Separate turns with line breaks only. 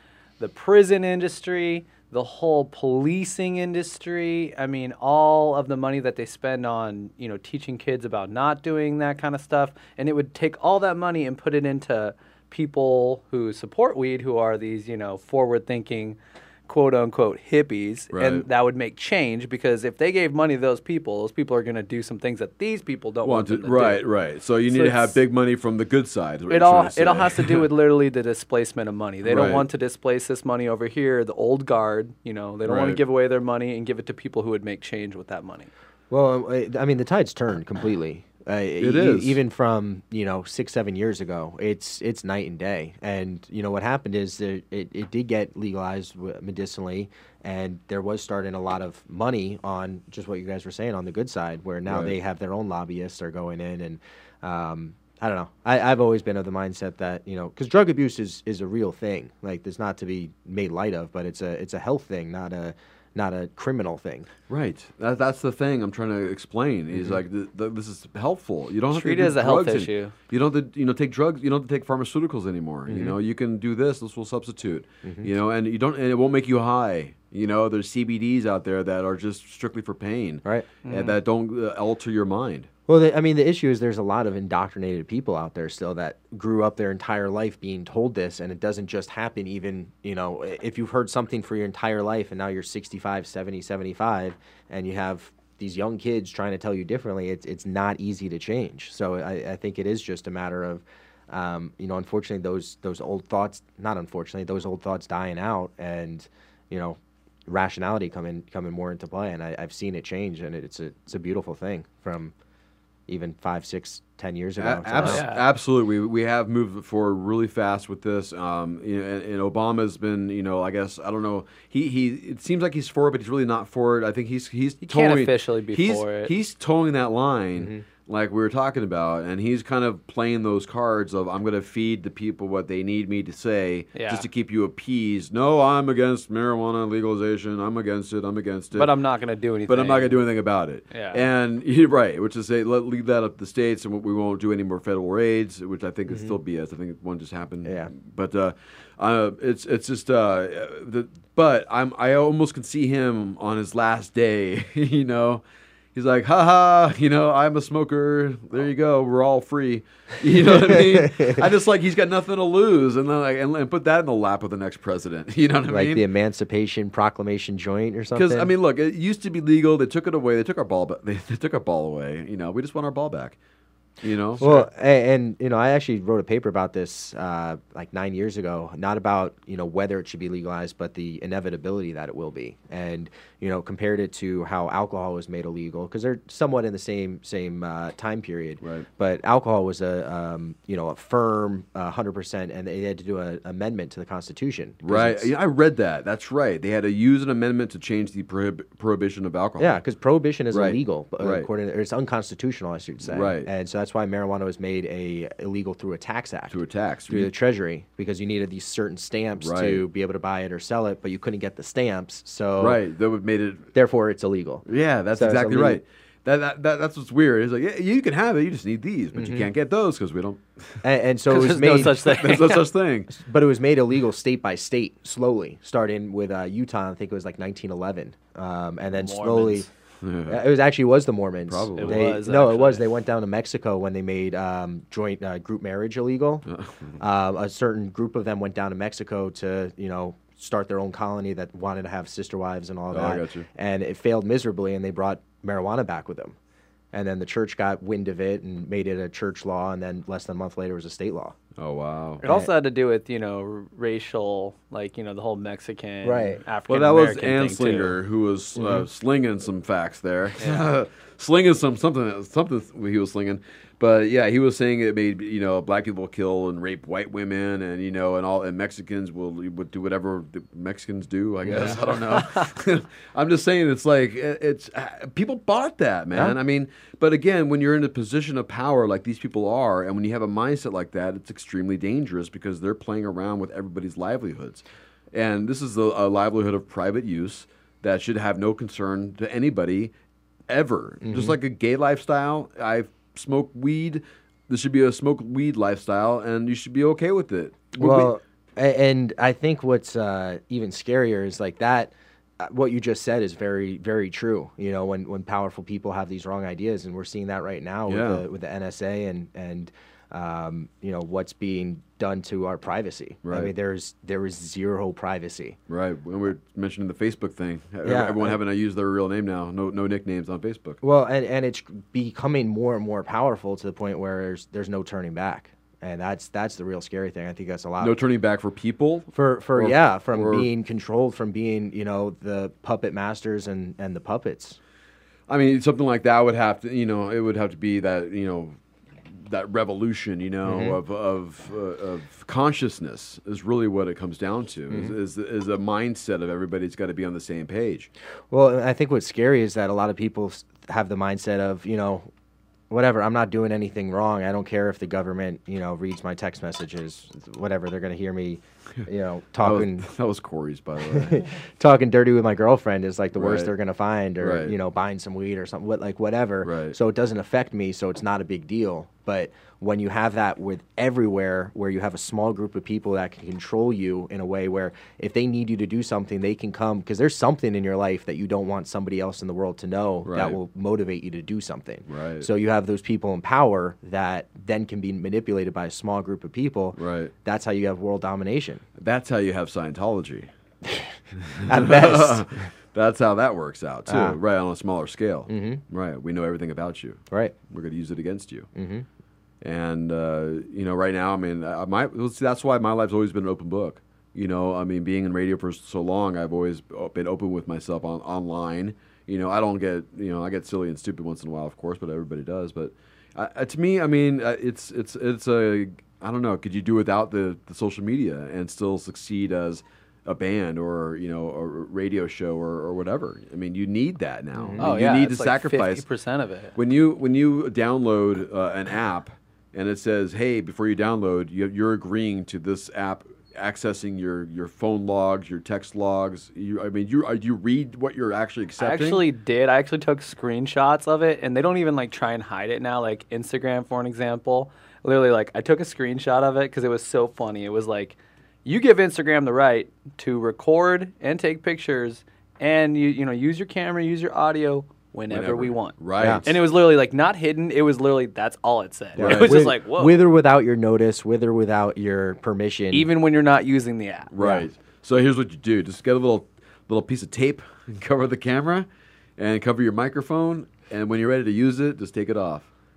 the prison industry, the whole policing industry. I mean, all of the money that they spend on you know teaching kids about not doing that kind of stuff, and it would take all that money and put it into people who support weed, who are these you know forward-thinking quote unquote hippies
Right.
and that would make change because if they gave money to those people those people are going to do some things that these people don't want
Want to-
them to
right,
do.
right. So you need to have
it's-
big money from the good side. is what
it
you're
all
trying to
it all
say.
has to do with literally the displacement of money they don't
Right.
want to displace this money over here the old guard you know they don't want to
Right.
give away their money and give it to people who would make change with that money
Well, um, I- I mean, the tide's turned completely. Uh,
It
e-
is.
even from you know six, seven years ago. It's it's night and day. And you know what happened is that it, it did get legalized w- medicinally, and there was starting a lot of money on just what you guys were saying on the good side, where now
Right.
they have their own lobbyists are going in and. Um, I don't know. I, I've always been of the mindset that you know, because drug abuse is, is a real thing. Like, it's not to be made light of, but it's a it's a health thing, not a not a criminal thing.
Right. That, that's the thing I'm trying to explain. Is
Mhm.
like th- th- this is helpful. You don't have
Treat
to
it
do
as Mm-hmm. a health
drugs and-
issue.
you don't have to, you know take drugs. You don't have to take pharmaceuticals anymore. You
Mhm.
know you can do this. This will substitute.
Mhm.
You know, and you don't. And it won't make you high. You know, there's CBDs out there that are just strictly for pain.
Right.
And that don't uh, alter your mind.
Mm-hmm. Well, the, I mean, the issue is there's a lot of indoctrinated people out there still that grew up their entire life being told this, and it doesn't just happen even, you know, i- if you've heard something for your entire life and now you're 65, 70, 75, and you have these young kids trying to tell you differently, it's, it's not easy to change. So I, I think it is just a matter of, um, you know, unfortunately, those, those old thoughts, not unfortunately, those old thoughts dying out and, you know, rationality coming coming more into play and I, I've seen it change and it's a it's a beautiful thing from even five, six, ten years
A-
ago. to
abs-
now.
Absolutely, we, we have moved forward really fast with this. Um, you know, and, and Obama's been, you know, I guess I don't know. He he. It seems like he's for it, but he's really not for it. I think he's he's he
can't officially be
he's,
for it. Mm-hmm.
He's towing that line. Like we were talking about, and he's kind of playing those cards of I'm going to feed the people what they need me to say,
Yeah.
just to keep you appeased. No, I'm against marijuana legalization. I'm against it. I'm against it.
But I'm not gonna do
But I'm not
anything.
going to do anything about it.
Yeah.
And you're right, which is say let leave that up to the states, and we won't do any more federal raids, which I think is
Mhm.
still BS. I think one just happened.
Yeah.
But uh, uh, it's it's just uh, the but I'm I almost can see him on his last day. you know, he's like, ha ha. You know, I'm a smoker. There you go. We're all free. You know what I mean? I just like he's got nothing to lose, and then like and, and put that in the lap of the next president. You know what I
like
mean?
the Emancipation Proclamation joint or something.
Because I mean, look, it used to be legal. They took it away. They took our ball. ba- They, they took our ball away. You know, we just want our ball back. You know.
Well, a- and you know, I actually wrote a paper about this uh, like nine years ago, not about you know whether it should be legalized, but the inevitability that it will be, and you know, compared it to how alcohol was made illegal because they're somewhat in the same same uh, time period. Right. But alcohol was a um, you know a firm hundred percent, and they had to do an amendment to the Constitution. 'cause
right.
it's-
Yeah, I read that. That's right. They had to use an amendment to change the prohib- prohibition of alcohol.
Yeah, because prohibition is
Right,
illegal, uh, b-
right.
according to, or it's unconstitutional, I should say.
Right.
And so that's why marijuana was made a illegal through a tax act. Through
a tax
through the Treasury, because you needed these certain stamps to
Right.
be able to buy it or sell it, but you couldn't get the stamps. So
Right, that would made it.
Therefore, it's illegal.
Yeah, that's
So it's
exactly
illegal.
right. That, that, that that's what's weird. It's like yeah, you can have it. You just need these, but
Mhm.
you can't get those because we don't.
And, and so it
'Cause
was
there's no
made,
such thing. There's no such thing.
But it was made illegal state by state, slowly, starting with uh, Utah. I think it was like 1911, um, and then slowly.
Mormons.
Uh, It was actually was the Mormons.
Probably. It
They-
was,
no, it was. They went down to Mexico when they made um, joint uh, group marriage illegal. um, a certain group of them went down to Mexico to you know start their own colony that wanted to have sister wives and all
Oh,
that.
I got you.
And it failed miserably, and they brought marijuana back with them. And then the church got wind of it and made it a church law, and then less than a month later it was a state law.
Oh wow!
it also had to do with you know r- racial like you know the whole mexican
Right.
african
Well, that was
American
Ann
thing, too.
Slinger who was uh,
Mm-hmm.
Mhm.
slinging some facts there, slinging some something something he was slinging. But yeah, he was saying it made you know black people kill and rape white women, and you know, and all and Mexicans will would do whatever the Mexicans do. I guess
Yeah.
I don't know. I'm just saying it's like it- it's uh, people bought that man.
Yeah.
I mean, but again, when you're in a position of power like these people are, and when you have a mindset like that, it's extremely dangerous because they're playing around with everybody's livelihoods. And this is a, a livelihood of private use that should have no concern to anybody ever. Just
Mm-hmm.
like a gay lifestyle, I smoke weed. There should be a smoke weed lifestyle, and you should be okay with it. We- we-
Well, a- and I think what's uh, even scarier is like that. uh, What you just said is very, very true. You know, when when powerful people have these wrong ideas, and we're seeing that right now
Yeah.
with the with the NSA and and um, you know what's being done to our privacy. I
Right.
mean, there's there is zero privacy.
Right. When we are mentioning the Facebook thing, e-
Yeah,
everyone
I-
having to use their real name now. No, no nicknames on Facebook.
Well, and, and it's becoming more and more powerful to the point where there's, there's no turning back, and that's that's the real scary thing. I think that's a lot.
No turning back for people.
for for
Or-
yeah from
or-
being controlled from being you know the puppet masters and and the puppets
I mean, something like that would have to, you know, it would have to be that, you know, that revolution, you know,
Mhm.
of of, uh, of consciousness is really what it comes down to.
Mhm.
Is, is is a mindset of everybody's got to be on the same page.
well and i think what's scary is that a lot of people s- have the mindset of you know whatever i'm not doing anything wrong i don't care if the government you know reads my text messages whatever they're going to hear me you know
That was-
talking
That was, Corey's, by the way.
talking dirty with my girlfriend is like the worst
Right.
they're gonna find, or
Right.
you know, buying some weed or something, what like whatever. Right. So it doesn't affect me, so it's not a big deal. But when you have that with everywhere, where you have a small group of people that can control you in a way where if they need you to do something, they can come because there's something in your life that you don't want somebody else in the world to know
Right.
that will motivate you to do something.
Right.
So you have those people in power that then can be manipulated by a small group of people.
Right.
That's how you have world domination.
That's how you have Scientology.
At best.
That's how that works out too,
Ah.
right? On a smaller scale,
Mhm.
right? We know everything about you,
right?
We're going to use it against you,
Mhm.
and uh, you know, right now, I mean, I, my well, see, that's why my life's always been an open book. You know, I mean, being in radio for so long, I've always o- been open with myself on online. You know, I don't get, you know, I get silly and stupid once in a while, of course, but everybody does. But uh, uh, to me, I mean, uh, it's it's it's a I don't know. Could you do without the, the social media and still succeed as a band or you know a r- radio show or, or whatever? I mean, you need that now. I mean,
Oh,
Mm. you
yeah,
need
it's
to
like
sacrifice
50% of it.
When you when you download uh, an app and it says, "Hey, before you download, you, you're agreeing to this app accessing your your phone logs, your text logs." You, I mean, you are you read what you're actually
I
accepting.
actually did. I actually took screenshots of it, and they don't even like try and hide it now. Like Instagram, for an example, literally, like I took a screenshot of it because it was so funny. It was like, you give Instagram the right to record and take pictures, and you you know use your camera, use your audio whenever,
Whenever.
we want.
Right. Yeah.
And it was literally like not hidden. It was literally that's all it said. It was
with,
just like whoa.
with or without your notice, with or without your permission.
even when you're not using the app.
Right. So here's what you do: just get a little little piece of tape and cover the camera, and cover your microphone. And when you're ready to use it, just take it off.